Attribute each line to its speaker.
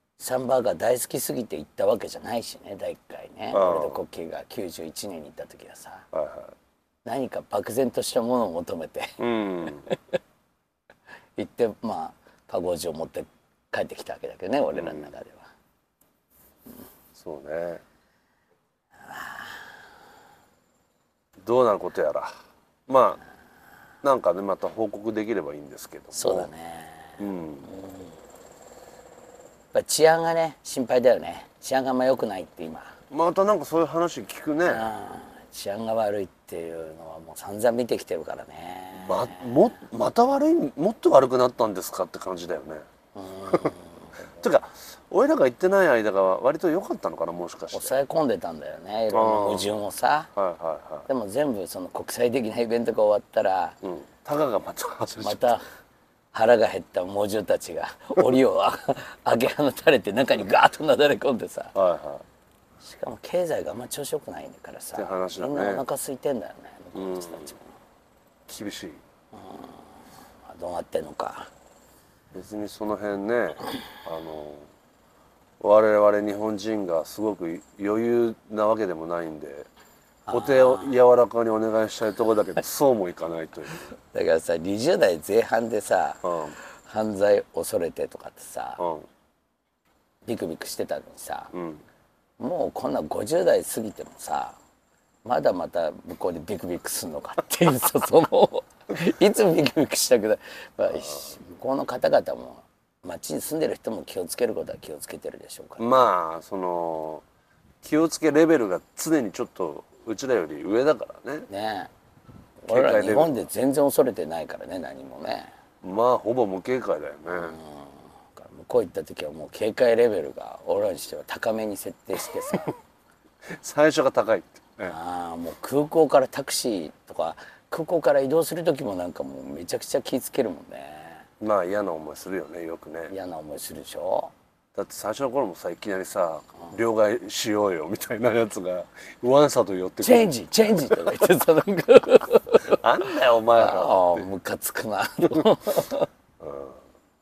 Speaker 1: サンバーが大好きすぎて行ったわけじゃないしね第1回ね
Speaker 2: ああ
Speaker 1: 俺とコッキーが91年に行った時はさ
Speaker 2: はいは
Speaker 1: 何か漠然としたものを求めて
Speaker 2: いうん
Speaker 1: 行ってまあパゴージを持って帰ってきたわけだけどね俺らの中では、
Speaker 2: そうねどうなることやらまあなんかねまた報告できればいいんですけども
Speaker 1: そうだね
Speaker 2: うん
Speaker 1: やっぱ治安がね心配だよね治安があんま良くないって今
Speaker 2: またなんかそういう話聞くね
Speaker 1: 治安が悪いっていうのはもう散々見てきてるからね
Speaker 2: まもまた悪いもっと悪くなったんですかって感じだよね てか俺らが行ってない間が割と良かったのかなもしかして
Speaker 1: 抑え込んでたんだよねいろんな矛盾をさ
Speaker 2: はいはいはい
Speaker 1: でも全部その国際的なイベントが終わったら
Speaker 2: うんたかがまた外れちゃ
Speaker 1: ま
Speaker 2: った
Speaker 1: 腹が減った猛獣たちが檻をあ 開け放たれて中にガーッとなだれ込んでさ
Speaker 2: たはいはい
Speaker 1: しかも経済があんま調子よくないんだからさ
Speaker 2: って話だね
Speaker 1: みんなお腹空いてんだよね向こうの人たちも、
Speaker 2: 厳しい
Speaker 1: まあどうなってんのか
Speaker 2: 別にその辺ねあの我々日本人がすごく余裕なわけでもないんでお手を柔らかにお願いしたいところだ けどそうもいかないという、
Speaker 1: だからさ20代前半でさ
Speaker 2: うんうん
Speaker 1: 犯罪恐れてとかってさビクビクしてたのにさ、
Speaker 2: うん、
Speaker 1: もうこんな50代過ぎてもさまだまた向こうにビクビクすんのかってい うさそのいつビクビクしたくない、まあ、し向こうの方々も町に住んでる人も気をつけることは気をつけてるでしょうから、
Speaker 2: まあその気をつけレベルが常にちょっとうちらより上だからね
Speaker 1: ねえ
Speaker 2: 警戒レベル
Speaker 1: 俺ら日本で全然恐れてないからね何もね
Speaker 2: まあほぼ無警戒だよね、
Speaker 1: だから向こう行った時はもう警戒レベルが俺らにしては高めに設定してさ
Speaker 2: 最初が高いって、え
Speaker 1: ああもう空港からタクシーとか空港から移動する時もなんかもうめちゃくちゃ気ぃつけるもんね
Speaker 2: えまあ嫌な思いするよねよくね
Speaker 1: 嫌な思いするでしょ
Speaker 2: だって最初の頃もさいきなりさ「両替しようよ」みたいなやつがワンサと寄って
Speaker 1: チェンジチェンジとか言ってさなんか
Speaker 2: あんだよお前ら
Speaker 1: ああムカつく なと